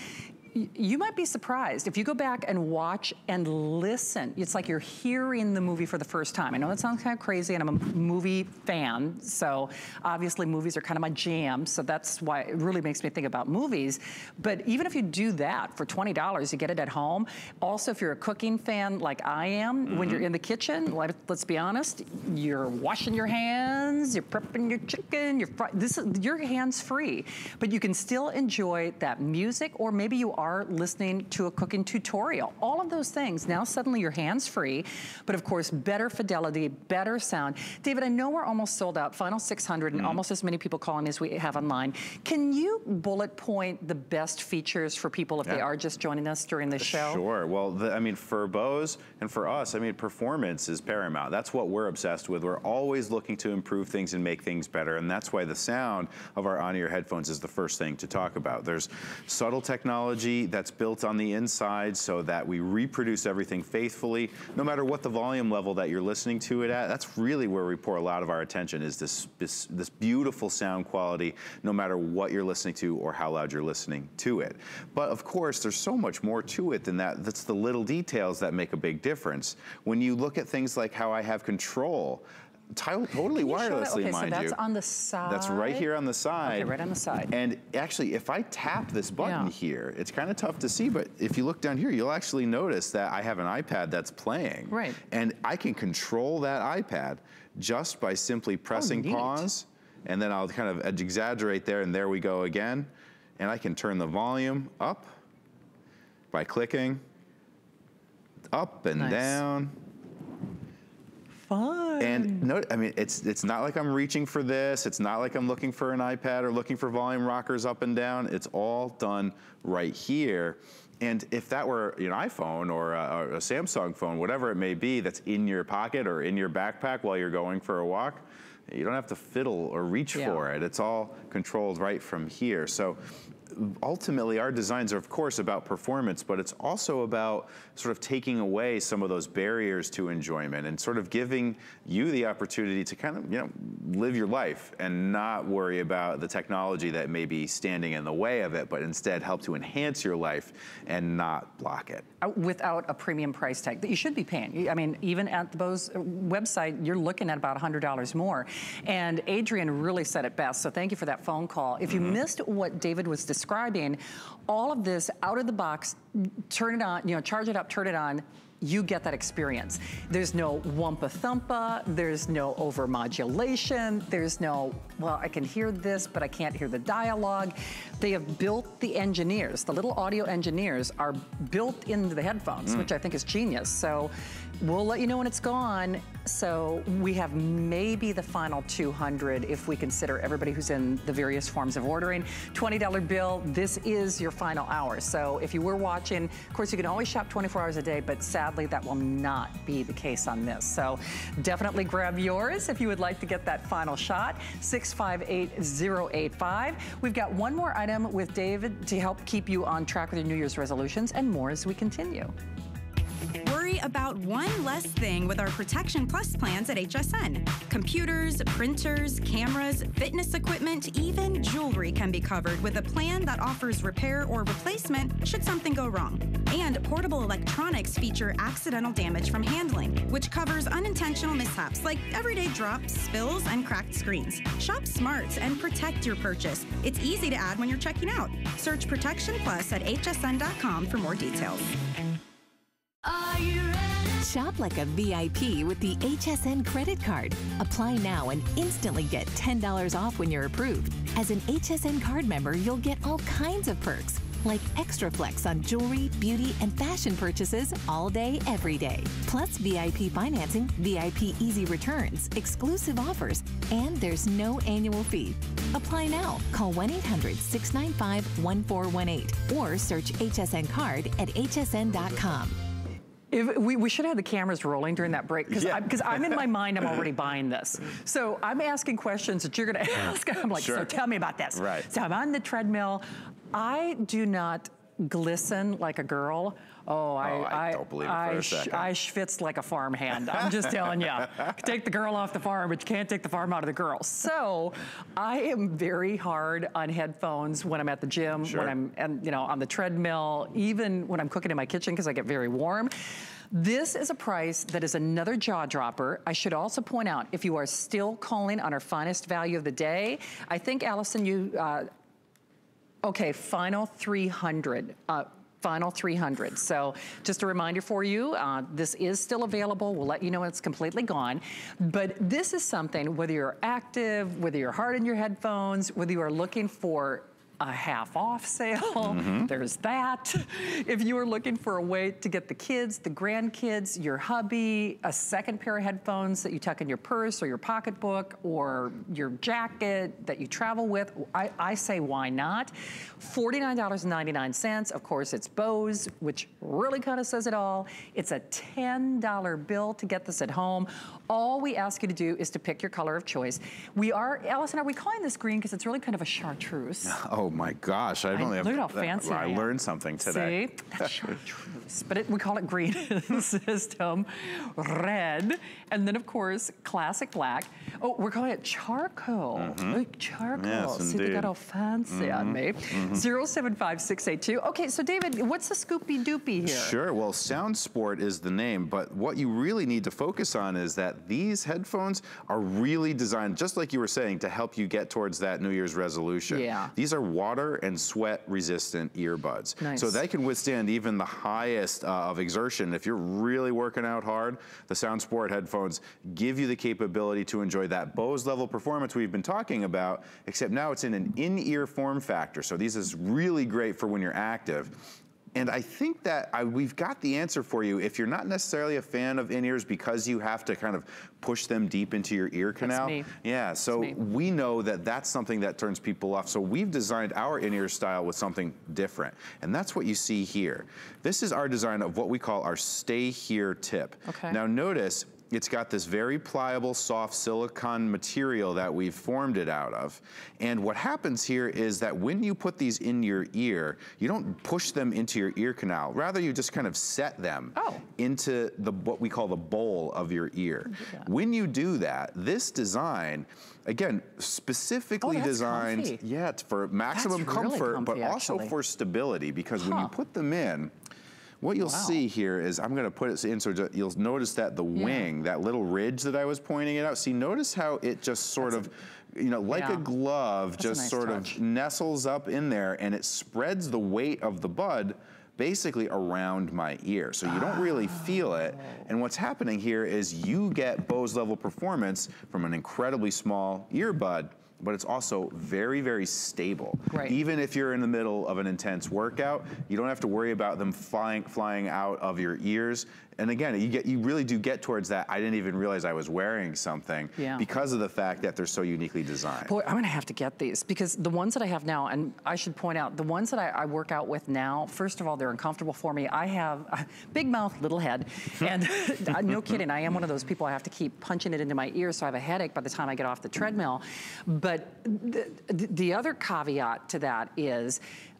you might be surprised. If you go back and watch and listen, it's like you're hearing the movie for the first time. I know that sounds kind of crazy, and I'm a movie fan, so obviously movies are kind of my jam, so that's why it really makes me think about movies. But even if you do that for $20, you get it at home. Also, if you're a cooking fan like I am, mm -hmm. when you're mm-hmm. in the kitchen, let's be honest, you're washing your hands, you're prepping your chicken, you're this is, your hands free, but you can still enjoy that music, or maybe you are listening to a cooking tutorial. All of those things, now suddenly your hands free, but of course, better fidelity, better sound. David, I know we're almost sold out, final 600, and mm almost as many people calling as we have online. Can you bullet point the best features for people if yeah. they are just joining us during the show? Sure, well, the, I mean, for Bose and for us, I mean, performance is paramount. That's what we're obsessed with. We're always looking to improve things and make things better, and that's why the sound of our on-ear headphones is the first thing to talk about. There's subtle technology that's built on the inside so that we reproduce everything faithfully, no matter what the volume level that you're listening to it at. That's really where we pour a lot of our attention is this, this, this beautiful sound quality, no matter what you're listening to or how loud you're listening to it. But of course, there's so much more to it than that. That's the little details that make a big difference. When you look at things like how I have control totally wirelessly, okay, mind so that's you. on the side. That's right here on the side. Okay, right on the side. And actually, if I tap this button yeah. here, it's kind of tough to see, but if you look down here, you'll actually notice that I have an iPad that's playing. Right. And I can control that iPad just by simply oh, pressing oh, pause, and then I'll kind of exaggerate there, and there we go again. And I can turn the volume up by clicking up and nice. down fun. And no, I mean, it's it's not like I'm reaching for this. It's not like I'm looking for an iPad or looking for volume rockers up and down. It's all done right here. And if that were an iPhone or a, a, Samsung phone, whatever it may be, that's in your pocket or in your backpack while you're going for a walk, you don't have to fiddle or reach yeah. for it. It's all controlled right from here. So ultimately our designs are of course about performance, but it's also about sort of taking away some of those barriers to enjoyment and sort of giving you the opportunity to kind of, you know, live your life and not worry about the technology that may be standing in the way of it, but instead help to enhance your life and not block it. Uh, without a premium price tag that you should be paying. I mean, even at the Bose uh, website, you're looking at about $100 more. And Adrian really said it best, so thank you for that phone call. If you mm -hmm. missed what David was describing, all of this out of the box, turn it on, you know, charge it up, turn it on, you get that experience. There's no wumpa thumpa, there's no overmodulation, there's no, well, I can hear this, but I can't hear the dialogue. They have built the engineers, the little audio engineers are built into the headphones, mm. which I think is genius. So we'll let you know when it's gone. So we have maybe the final 200 if we consider everybody who's in the various forms of ordering. $20 bill, this is your final hour. So if you were watching, of course you can always shop 24 hours a day, but sadly that will not be the case on this. So definitely grab yours if you would like to get that final shot, 658085. We've got one more item with David to help keep you on track with your New Year's resolutions and more as we continue. About one less thing with our Protection Plus plans at HSN. Computers, printers, cameras, fitness equipment, even jewelry can be covered with a plan that offers repair or replacement should something go wrong. And portable electronics feature accidental damage from handling, which covers unintentional mishaps like everyday drops, spills, and cracked screens. Shop smart and protect your purchase. It's easy to add when you're checking out. Search Protection Plus at hsn.com for more details. Shop like a VIP with the HSN credit card. Apply now and instantly get $10 off when you're approved. As an HSN card member, you'll get all kinds of perks like extra flex on jewelry, beauty, and fashion purchases all day, every day. Plus VIP financing, VIP easy returns, exclusive offers, and there's no annual fee. Apply now. Call 1 800 695 1418 or search HSN card at hsn.com. If we, we should have the cameras rolling during that break because yeah. I'm in my mind, I'm already buying this. So I'm asking questions that you're going to ask. I'm like, sure. so tell me about this. Right. So I'm on the treadmill. I do not glisten like a girl. Oh, I, Oh, I don't believe it for a second. I schwitz like a farmhand. I'm just telling you. Take the girl off the farm, but you can't take the farm out of the girl. So I am very hard on headphones when I'm at the gym, Sure. when I'm and you know on the treadmill, even when I'm cooking in my kitchen because I get very warm. This is a price that is another jaw dropper. I should also point out, if you are still calling on our finest value of the day, I think Allison, you uh, Okay, final 300. Uh, Final 300. So just a reminder for you, uh, this is still available. We'll let you know when it's completely gone. But this is something, whether you're active, whether you're hard in your headphones, whether you are looking for a half off sale, mm-hmm. there's that. If you are looking for a way to get the kids, the grandkids, your hubby, a second pair of headphones that you tuck in your purse or your pocketbook or your jacket that you travel with, I, I say why not? $49.99. Of course, it's Bose, which really kind of says it all. It's a $10 bill to get this at home. All we ask you to do is to pick your color of choice. We are, Allison, are we calling this green because it's really kind of a chartreuse? Oh Oh my gosh, I don't I- have. look how fancy I I learned something today. See? That's chartreuse. But it, we call it green in the system. Red. And then, of course, classic black. Oh, we're calling it charcoal. Look, charcoal. Mm-hmm. Yes, See, they. Mm-hmm. got all fancy on me. 075682. Okay, so David, what's the scoopy doopy here? Sure. Well, Sound Sport is the name, but what you really need to focus on is that these headphones are really designed, just like you were saying, to help you get towards that New Year's resolution. Yeah. These are water and sweat resistant earbuds. Nice. So they can withstand even the highest uh, of exertion. If you're really working out hard, the Sound Sport headphones give you the capability to enjoy that Bose level performance we've been talking about, except now it's in an in-ear form factor. So these is really great for when you're active. And I think that I, we've got the answer for you. If you're not necessarily a fan of in-ears because you have to kind of push them deep into your ear canal. Yeah, so we know that that's something that turns people off. So we've designed our in-ear style with something different. And that's what you see here. This is our design of what we call our StayHear tip. Okay. Now notice, it's got this very pliable, soft silicone material that we've formed it out of. And what happens here is that when you put these in your ear, you don't push them into your ear canal. Rather, you just kind of set them Oh. into the what we call the bowl of your ear. When you do that, this design, again, oh, specifically Oh, designed, comfy. yeah, it's for maximum really comfort, but comfy, also actually. for stability. Because when you put them in, what you'll Wow. see here is I'm going to put it in so you'll notice that the wing, that little ridge that I was pointing it out. See, notice how it just sort of, you know, like yeah. a glove, That's a just nice sort touch. of nestles up in there, and it spreads the weight of the bud basically around my ear. So you don't really feel it. Oh. And what's happening here is you get Bose level performance from an incredibly small earbud, but it's also very, very stable. Right. Even if you're in the middle of an intense workout, you don't have to worry about them flying, flying out of your ears. And again, you get, you really do get towards that. I didn't even realize I was wearing something Yeah. because of the fact that they're so uniquely designed. Boy, I'm gonna have to get these because the ones that I have now, and I should point out, the ones that I, I work out with now, first of all, they're uncomfortable for me. I have a big mouth, little head, and no kidding, I am one of those people I have to keep punching it into my ear so I have a headache by the time I get off the treadmill. But the, the other caveat to that is,